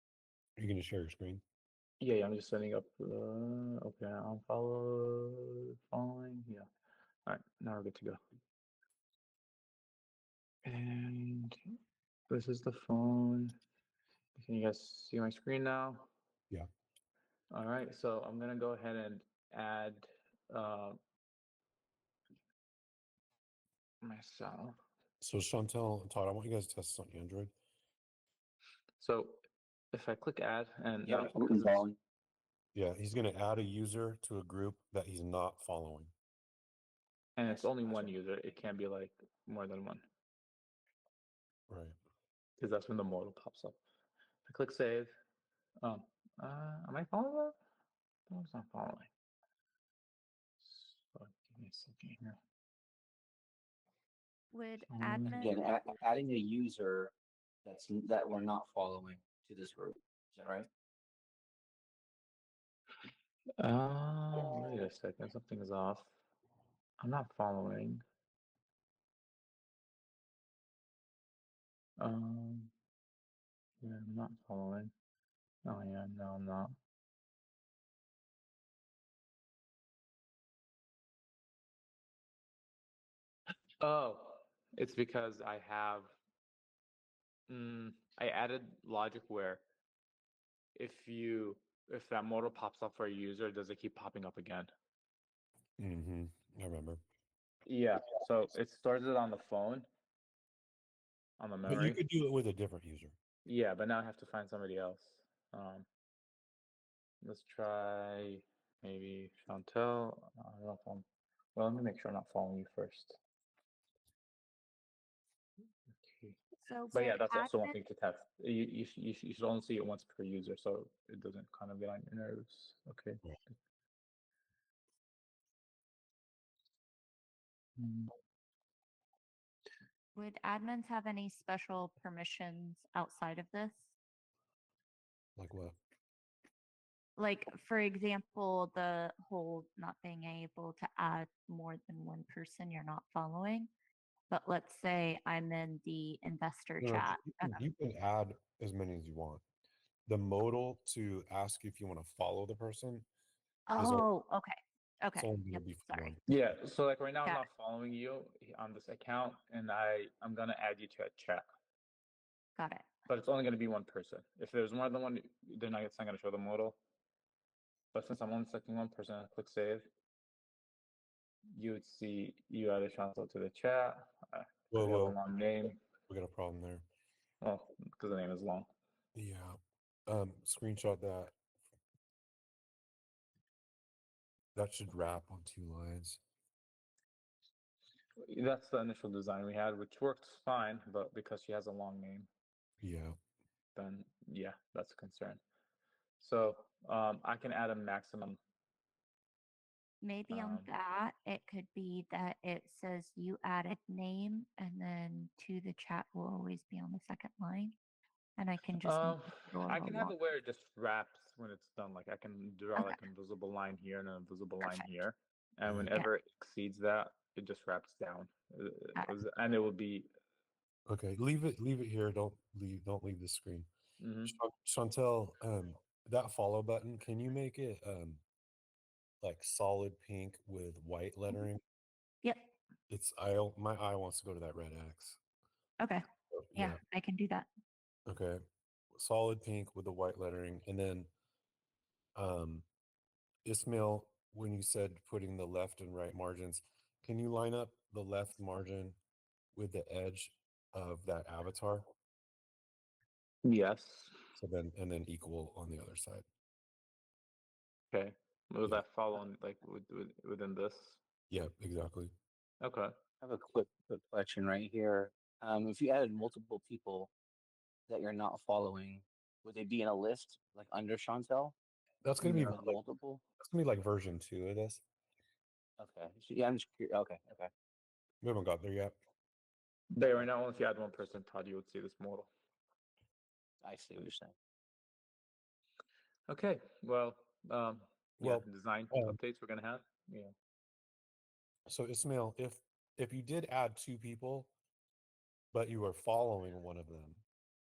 you can just share your screen. Yeah, yeah, I'm just setting up the, okay, unfollow, following, yeah. All right, now we're good to go. And this is the phone. Can you guys see my screen now? Yeah. All right, so I'm gonna go ahead and add, uh, myself. So Chantel and Todd, I want you guys to test this on Android. So if I click add and. Yeah, that'll I'm focus us- following. Yeah, he's gonna add a user to a group that he's not following. And it's Yes, only that's one right. user. It can't be like more than one. Right. because that's when the modal pops up. I click save. Um, uh, am I following that? No, it's not following. So give me a second here. Would Um, admin Again, a- adding a user that's, n- that we're not following to this group, is that right? Um, wait a second. Something is off. I'm not following. Um, yeah, I'm not following. Oh yeah, no, I'm not. Oh, it's because I have. Mm, I added logic where if you if that modal pops up for a user, does it keep popping up again? Mm-hmm. I remember. Yeah. So it stores it on the phone, on the But you memory. could do it with a different user. Yeah, but now I have to find somebody else. Um, let's try maybe Chantel. I don't know if I'm. Well, let me make sure I'm not following you first. Okay. so But yeah, would that's also one admin- thing to test. You, you, sh- you, sh- you should only see it once per user, so it doesn't kind of get on your nerves. Okay. Right. Mm, Would admins have any special permissions outside of this? Like what? Like, for example, the whole not being able to add more than one person you're not following. But let's say I'm in the investor No, chat. you uh, can- You can add as many as you want. The modal to ask you if you want to follow the person is a- Oh, okay, okay. it's only yep, gonna be for sorry. one. Yeah, so like right now, I'm Got not following you on this account, and I, I'm gonna add you to a chat, Got it. but it's only gonna be one person. If there's more than one, then I- it's not gonna show the modal. But since I'm only selecting one person, I click save. You would see you added Chantel to the chat. I Whoa, have a whoa, long name. we got a problem there. Well, because the name is long. Yeah. Um, screenshot that. That should wrap on two lines. That's the initial design we had, which worked fine, but because she has a long name, Yeah. then yeah, that's a concern. So um, I can add a maximum. Maybe on Um, that, it could be that it says you added name and then to the chat will always be on the second line. And I can just. Um, make it a I little can have long- it where it just wraps when it's done. Like I can draw Okay. like an invisible line here and an invisible line Perfect. Mm-hmm. here, and Mhm. Yeah. whenever it exceeds that, it just wraps down, Uh, Got is- and it will be. Okay. Leave it. Leave it here. Don't leave. Don't leave the screen. mhm. Chan- Chantel, um, that follow button. Can you make it um, like solid pink with white lettering? Yep, It's I. o- My eye wants to go to that red X. okay, Oh, yeah, I can do that. Okay. Solid pink with the white lettering. And then um Ismail, when you said putting the left and right margins, can you line up the left margin with the edge of that avatar? Yes. So then and then equal on the other side. Okay. Was Yeah. that following like with, with, within this? Yeah, exactly. Okay. I have a quick, quick question right here. Um, if you added multiple people that you're not following, would they be in a list like under Chantel? That's gonna be Yeah. With like, multiple? that's gonna be like version two of this. Okay. so- Yeah, I'm just curious. Okay, okay. We haven't got there yet. They right now, only if you add one person, Todd, you would see this model. I see what you're saying. Okay. Well, um, yeah, Well, design um, updates we're gonna have. Yeah. So Ismail, if if you did add two people, but you were following one of them,